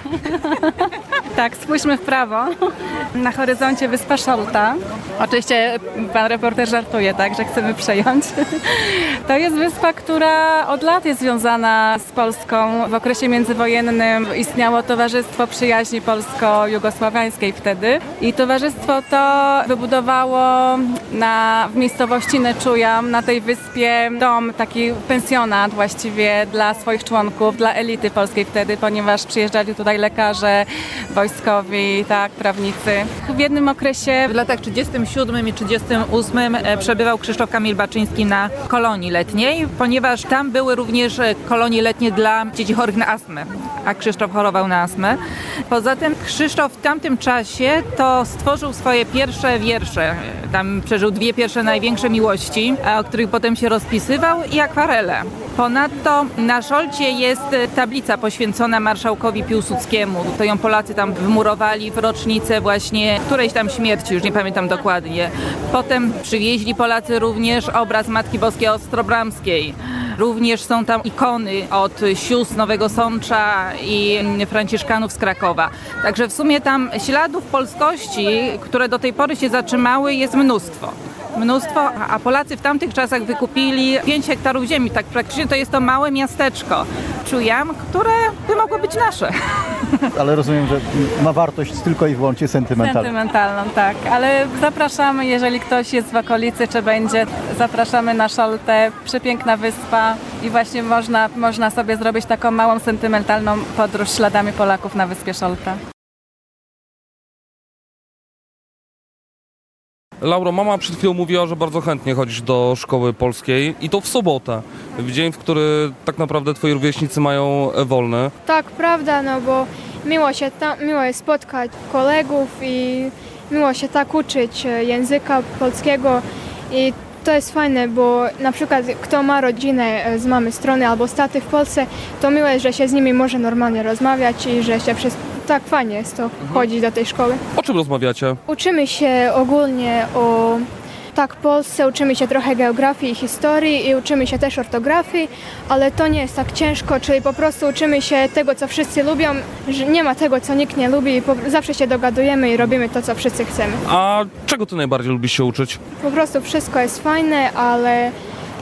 Tak, spójrzmy w prawo. Na horyzoncie wyspa Szolta. Oczywiście pan reporter żartuje, tak, że chcemy przejąć. To jest wyspa, która od lat jest związana z Polską. W okresie międzywojennym istniało Towarzystwo Przyjaźni Polsko-Jugosławiańskiej wtedy. I towarzystwo to wybudowało na, w miejscowości Neczujam, na tej wyspie dom, taki pensjonat właściwie dla swoich członków, dla elity polskiej wtedy, ponieważ przyjeżdżali tutaj lekarze, wojskowi, tak, prawnicy. W jednym okresie W latach 37 i 38 e, przebywał Krzysztof Kamil Baczyński na kolonii letniej, ponieważ tam były również e, kolonie letnie dla dzieci chorych na astmę, a Krzysztof chorował na astmę. Poza tym Krzysztof w tamtym czasie to stworzył swoje pierwsze wiersze. Tam przeżył dwie pierwsze największe miłości, a o których potem się rozpisywał i akwarele. Ponadto na Szolcie jest e, tablica poświęcona marszałkowi Piłsudskiemu. To ją Polacy tam wymurowali w rocznicę właśnie którejś tam śmierci, już nie pamiętam dokładnie. Potem przywieźli Polacy również obraz Matki Boskiej Ostrobramskiej. Również są tam ikony od sióstr Nowego Sącza i Franciszkanów z Krakowa. Także w sumie tam śladów polskości, które do tej pory się zatrzymały, jest mnóstwo. Mnóstwo, a- Polacy w tamtych czasach wykupili 5 hektarów ziemi. Tak praktycznie to jest to małe miasteczko. Czujam, które by mogło być nasze. Ale rozumiem, że ma wartość tylko i wyłącznie sentymentalną. sentymentalną, tak. Ale zapraszamy, jeżeli ktoś jest w okolicy, czy będzie, zapraszamy na Szoltę. Przepiękna wyspa i właśnie można, można sobie zrobić taką małą, sentymentalną podróż śladami Polaków na wyspie Szolta. Lauro, mama przed chwilą mówiła, że bardzo chętnie chodzisz do szkoły polskiej i to w sobotę, w dzień, w który tak naprawdę twoi rówieśnicy mają wolny. Tak, prawda, no bo miło się tam, miło jest spotkać kolegów i miło się tak uczyć e, języka polskiego i to jest fajne, bo na przykład kto ma rodzinę e, z mamy strony albo staty w Polsce, to miło jest, że się z nimi może normalnie rozmawiać i że się przez... tak fajnie jest to chodzić do tej szkoły. O czym rozmawiacie? Uczymy się ogólnie o tak Polsce, uczymy się trochę geografii i historii i uczymy się też ortografii, ale to nie jest tak ciężko, czyli po prostu uczymy się tego, co wszyscy lubią, że nie ma tego, co nikt nie lubi i po, zawsze się dogadujemy i robimy to, co wszyscy chcemy. A czego ty najbardziej lubisz się uczyć? Po prostu wszystko jest fajne, ale